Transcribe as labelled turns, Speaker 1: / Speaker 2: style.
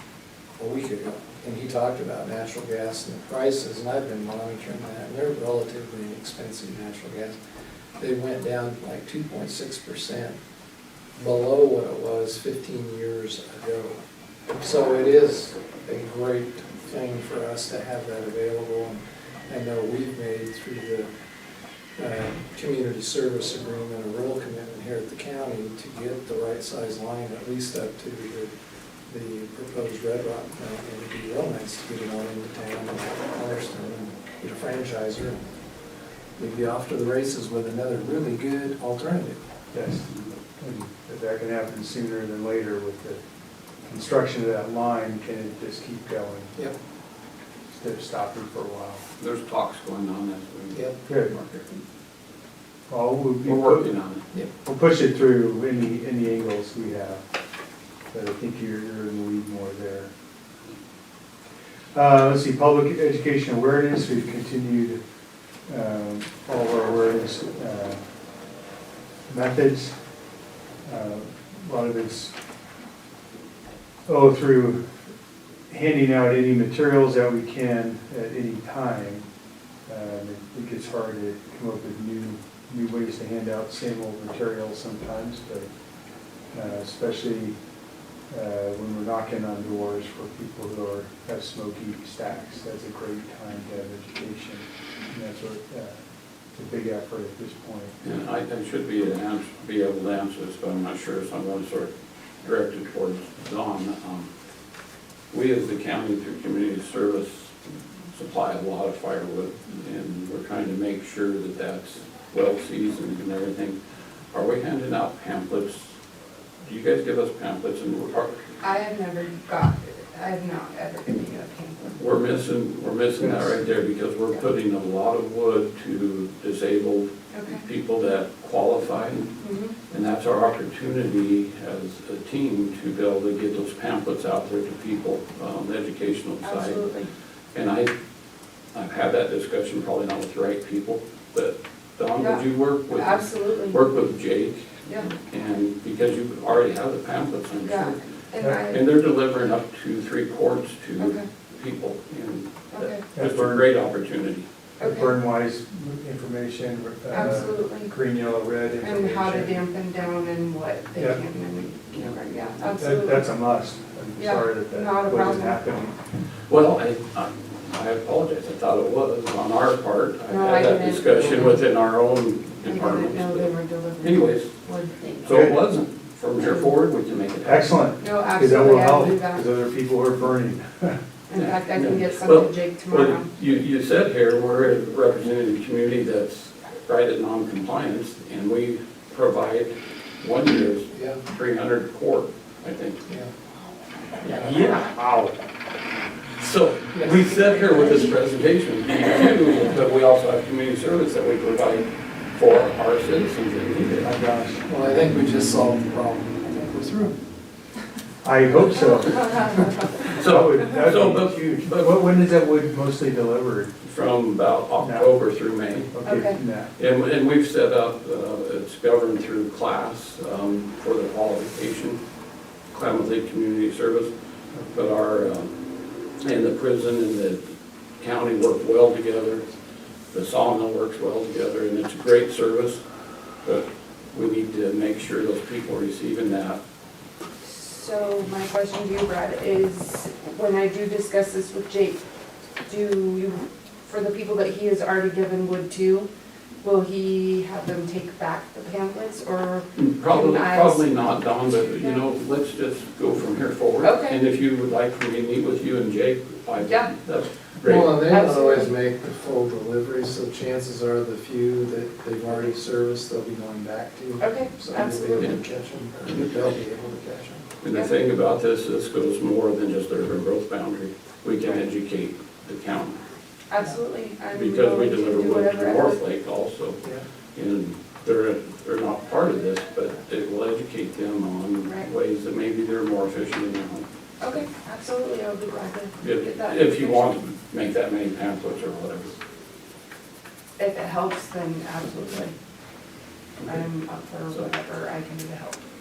Speaker 1: a week ago, and he talked about natural gas and the prices, and I've been monitoring that, and they're relatively expensive, natural gas. They went down like two point six percent below what it was fifteen years ago. So it is a great thing for us to have that available, and I know we've made through the uh, community service agreement, a real commitment here at the county to get the right size line, at least up to the, the proposed Red Rock plant. And it'd be real nice to get it on into town and Cornerstone and get a franchiser. We'd be off to the races with another really good alternative.
Speaker 2: Yes, and if that can happen sooner than later with the construction of that line, can it just keep going
Speaker 1: Yep.
Speaker 2: instead of stopping for a while?
Speaker 3: There's talks going on as we.
Speaker 1: Yep.
Speaker 2: Good. Well, we'll, be-
Speaker 3: We're working on it.
Speaker 1: Yep.
Speaker 2: we'll push it through any, any angles we have, but I think you're, you're in the lead more there. Uh, let's see, public education awareness, we've continued, um, all of our awareness, uh, methods. Uh, A lot of it's, oh, through handing out any materials that we can at any time. Um, it- It gets hard to come up with new, new ways to hand out same old materials sometimes, but uh, especially uh, when we're knocking on doors for people who are, have smoky stacks, that's a great time to have education. And that's what, uh, it's a big effort at this point.
Speaker 3: And I, I should be, able to ans- be able to answer this, but I'm not sure, so I'm going to sort of direct it towards Don. Um, We as the county through community service supply a lot of firewood, and we're trying to make sure that that's well seasoned and everything. Are we handing out pamphlets? Do you guys give us pamphlets and we're, talk-
Speaker 4: I have never got, I have not ever given you a pamphlet.
Speaker 3: We're missing, we're missing that right there because we're putting a lot of wood to disabled
Speaker 4: Okay.
Speaker 3: people that qualify.
Speaker 4: Mhm.
Speaker 3: And that's our opportunity as a team to be able to get those pamphlets out there to people, um, the educational side.
Speaker 4: Absolutely.
Speaker 3: And I, I've had that discussion probably not with the right people, but Don, would you work with,
Speaker 4: Absolutely.
Speaker 3: work with Jake?
Speaker 4: Yeah,
Speaker 3: And because you already have the pamphlets, I'm
Speaker 4: yeah.
Speaker 3: sure.
Speaker 4: And I,
Speaker 3: And they're delivering up to three quarts to
Speaker 4: Okay.
Speaker 3: people and that-
Speaker 4: okay,
Speaker 3: it's a great opportunity.
Speaker 4: okay,
Speaker 2: Burn wise information. uh,
Speaker 4: absolutely.
Speaker 2: Green, yellow, red information.
Speaker 4: And how to dampen down and what they
Speaker 2: Yeah.
Speaker 4: can and can't, yeah,
Speaker 2: That- That's
Speaker 4: absolutely.
Speaker 2: a must. I'm
Speaker 4: Yeah,
Speaker 2: sorry that
Speaker 4: not a
Speaker 2: that
Speaker 4: problem.
Speaker 2: wasn't happening.
Speaker 3: Well, I, I- I apologize, I thought it was on our part. I
Speaker 4: No, I
Speaker 3: had that
Speaker 4: didn't.
Speaker 3: discussion within our own
Speaker 4: I didn't know they
Speaker 3: department.
Speaker 4: were delivering
Speaker 3: Anyways,
Speaker 4: wood things.
Speaker 3: so it wasn't. From here forward, we can make it. happen.
Speaker 2: Excellent,
Speaker 4: No,
Speaker 2: because that will
Speaker 4: absolutely, I'll
Speaker 2: help,
Speaker 4: do
Speaker 2: because
Speaker 4: that.
Speaker 2: other people are burning.
Speaker 4: In fact, I can get some
Speaker 3: Well,
Speaker 4: to Jake tomorrow.
Speaker 3: Well, you, you said here, we're representing a community that's right at non-compliance, and we provide one year's
Speaker 1: Yeah,
Speaker 3: three hundred quart, I think.
Speaker 1: yeah.
Speaker 3: Yeah. Wow. So, we sit here with this presentation, we do, but we also have community service that we provide for our citizens that need
Speaker 2: My
Speaker 3: it.
Speaker 2: gosh,
Speaker 1: Well, I think we just solved the problem. I think we're through.
Speaker 2: I hope so. That
Speaker 3: So,
Speaker 2: would- that
Speaker 3: so,
Speaker 2: would be huge.
Speaker 3: but,
Speaker 2: But
Speaker 3: but
Speaker 2: what- when is that wood mostly delivered?
Speaker 3: from about October through May,
Speaker 4: Okay.
Speaker 2: from that.
Speaker 3: and, and we've set up, uh, it's governed through class, um, for the qualification, Klamath Lake Community Service, but our, um, and the prison and the county work well together, the sawmill works well together, and it's a great service, but we need to make sure those people are receiving that.
Speaker 4: So my question to you, Brad, is when I do discuss this with Jake, do you, for the people that he has already given wood to, will he have them take back the pamphlets or,
Speaker 3: Probably,
Speaker 4: Nice.
Speaker 3: probably not, Don, but, you know, let's just go from here forward.
Speaker 4: Okay.
Speaker 3: And if you would like for me to meet with you and Jake, I,
Speaker 4: Yeah.
Speaker 3: that's great.
Speaker 1: Well, and they don't always make the full delivery, so chances are the few that they've already serviced, they'll be going back to.
Speaker 4: okay,
Speaker 1: So they'll be
Speaker 4: absolutely.
Speaker 1: able to catch them, or they'll be able to catch them.
Speaker 3: And the thing about this, this goes more than just urban growth boundary. We can educate the county,
Speaker 4: Absolutely. I'm
Speaker 3: because we
Speaker 4: willing to
Speaker 3: deliver
Speaker 4: do
Speaker 3: wood
Speaker 4: whatever
Speaker 3: to
Speaker 4: I-
Speaker 3: North Lake also.
Speaker 1: Yeah.
Speaker 3: And they're, they're not part of this, but it will educate them
Speaker 4: Right.
Speaker 3: on ways that maybe they're more efficient in their home.
Speaker 4: Okay, absolutely, I'll be glad to get
Speaker 3: If,
Speaker 4: that.
Speaker 3: if you
Speaker 4: information.
Speaker 3: want to make that many pamphlets or whatever.
Speaker 4: If it helps, then absolutely. I'm up for whatever I can do to help.